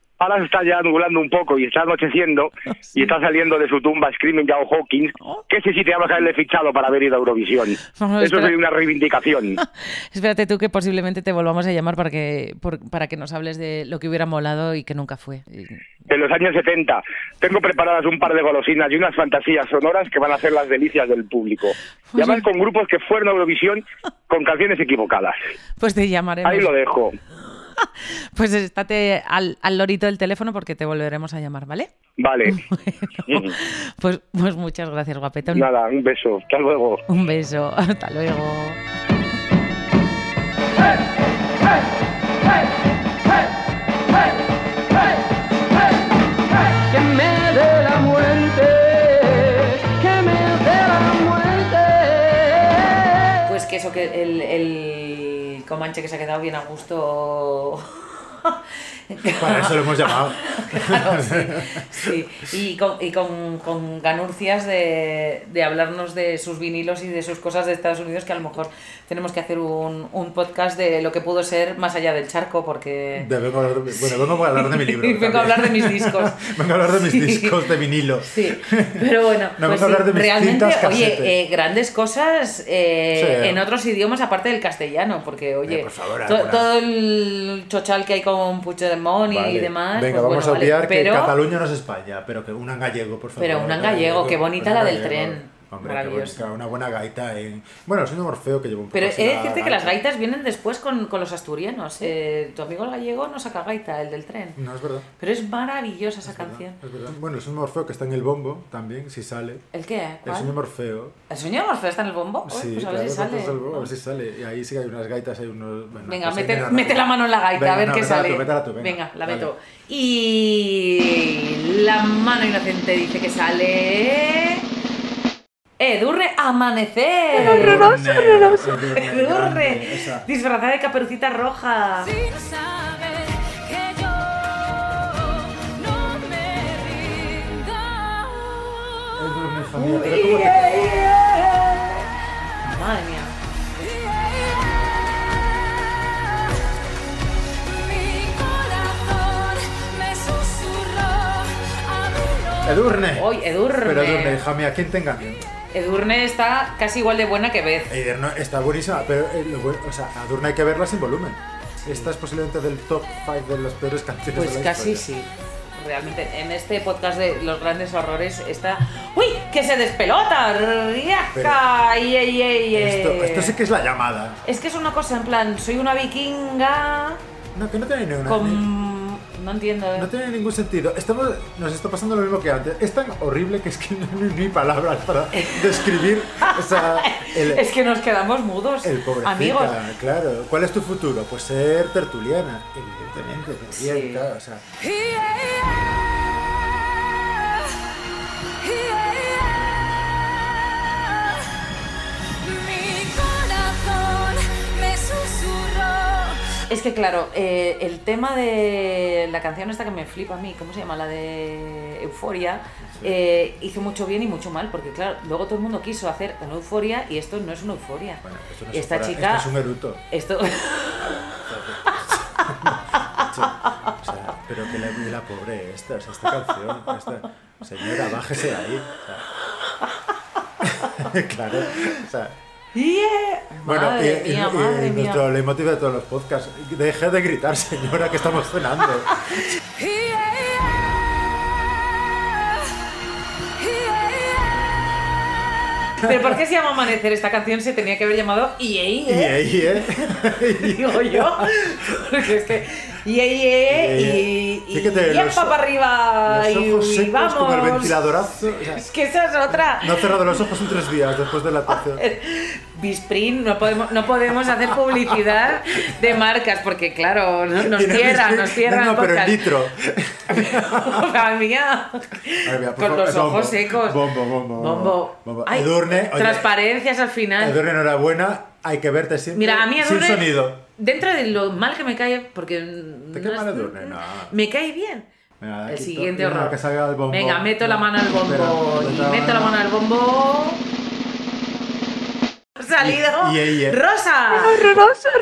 Ahora se está ya nublando un poco y está anocheciendo y está saliendo de su tumba Screaming Joe Hawkins, que ese sí te va a caerle fichado para haber ido a Eurovisión. Vamos, Eso espera. es una reivindicación. Espérate tú que posiblemente te volvamos a llamar para que, por- para que nos hables de lo que hubiera molado y que nunca fue. de los años 70. Tengo preparadas un par de golosinas y unas fantasías sonoras que van a hacer las delicias del público. Y además con grupos que fueron a Eurovisión con canciones equivocadas. Pues te llamaremos. Ahí lo dejo. Pues estate al, al lorito del teléfono porque te volveremos a llamar, ¿vale? Vale. Pues, pues muchas gracias, guapetón. Nada, un beso. Hasta luego. Un beso. Hasta luego. Que me dé la muerte, que me dé la muerte. Pues que eso, que el, el Comanche que se ha quedado bien a gusto. Para eso lo hemos llamado. Claro, sí, sí. Y con, y con, con ganurcias de, de hablarnos de sus vinilos y de sus cosas de Estados Unidos, que a lo mejor tenemos que hacer un, un podcast de lo que pudo ser más allá del charco, porque... De- vengo a hablar de- bueno, vengo a hablar de mi libro. Vengo a hablar de mis discos. vengo a hablar de mis Sí. discos de vinilo. Sí, pero bueno, No, pues vamos a hablar de mis realmente, cintas oye, casete. eh, grandes cosas eh, Sí. en otros idiomas aparte del castellano, porque oye, Eh, por favor, to- alguna. todo el chochal que hay con Puigdemont y Vale. demás, Venga, pues vamos bueno, a vale, obviar que pero- Cataluña no es España, pero que una en gallego, por favor. Pero una en Una gallego, qué bonita una la en del gallego. tren. Hombre, qué Maravillosa. bonita, una buena gaita en... Bueno, soy un Morfeo que llevo un poco Pero así he de la decirte que las gaitas vienen después con, con los asturianos. Eh, tu amigo el gallego no saca gaita, el del tren. No, es verdad. Pero es maravillosa esa canción. Es verdad. Bueno, es un Morfeo que está en el bombo también, si sale. ¿El qué? El sueño ¿Cuál? Morfeo. ¿El sueño de Morfeo está en el bombo? Uy, Sí, pues a claro, ver si sale. entonces el bombo, a ¿no? ver si sale. Y ahí sí que hay unas gaitas, hay unos... bueno, Venga, pues ahí mete, viene mete la mano en la gaita, Venga, a ver no, qué métela sale. tú, métela tú, venga. la Dale. meto. Y la mano inocente dice que sale. Edurne Amanecer. Horroroso, horroroso. Edurne, Esa. disfrazada de caperucita roja. Si no sabes que yo no me rindo. Es Durne, hija mía, pero ¿cómo te- Madre mía. Mi corazón me susurró a mi no. Edurne. Hoy, Edurne. Pero Edurne, hija mía, ¿quién te engañó? Edurne está casi igual de buena que Beth. Eider no- está buenísima, pero eh, lo bueno- o sea, a Durna hay que verla sin volumen. Esta es posiblemente del top 5 de las peores canciones Pues de la casi historia. sí. Realmente, en este podcast de los grandes horrores está. ¡Uy! ¡Que se despelota! Pero- ¡Riaja! ¡Ay, ay, ay, ay! Esto, esto sí que es la llamada. Es que es una cosa en plan, soy una vikinga No, que no tiene ninguna. ni- con. No entiendo. ¿eh? No tiene ningún sentido. Estamos, nos está pasando lo mismo que antes. Es tan horrible que es que no hay ni palabras para describir. o sea, el, Es que nos quedamos mudos. el pobrecita, Amigos. claro. ¿Cuál es tu futuro? Pues ser tertuliana, evidentemente. pero Sí. bien, claro, o sea, Yeah, yeah. Yeah, yeah. Mi corazón me susurró. Es que claro, eh, el tema de la canción esta que me flipa a mí, ¿cómo se llama? La de Euforia, eh, hizo mucho bien y mucho mal, porque claro, luego todo el mundo quiso hacer una Euforia y esto no es una Euforia. bueno, esto no Y es esta para- chica, esto es un eruto. esto, Sí, o sea, pero que la, la pobre esta, o sea, esta canción, esta, señora, bájese de ahí. o sea. claro, o sea, Yeah. madre y- y- mía, y madre mía. nuestro leitmotiv de todos los podcasts, deje de gritar, señora, que estamos cenando. Yeah, yeah. Yeah, yeah. Pero ¿por qué se llama Amanecer? Esta canción se tenía que haber llamado IEI, Y ¿eh? ahí, ¿eh? Digo yo. Porque es que IEI, ¿eh? y, y, Sí que te- y epa los- para arriba Los ojos y, y secos vamos. como el ventiladorazo. o sea, Es que esa es otra. no he cerrado los ojos en tres días después Ah, de la actuación. eh, Bisprint, no podemos, no podemos hacer publicidad de marcas porque, claro, no- nos Y no cierran, me- nos cierran No, el no, pero en podcast. litro. Madre mía. A ver, mira, por Con favor, los bombo, ojos secos. Bombo, bombo. Bombo. bombo. Ay, Edurne, oye, transparencias al final. Edurne, enhorabuena. Hay que verte siempre Ah. Mira, a mí Edurne. sin sonido. Dentro de lo mal que me cae, porque. ¿Te no queda es- mal Edurne? No. Me cae bien. Venga, El quito- siguiente venga, horror. Que salga el bombo. Venga, meto la mano al bombo. Espera, y meto la mano al bombo. Ha salido. Y- y ella. Rosa.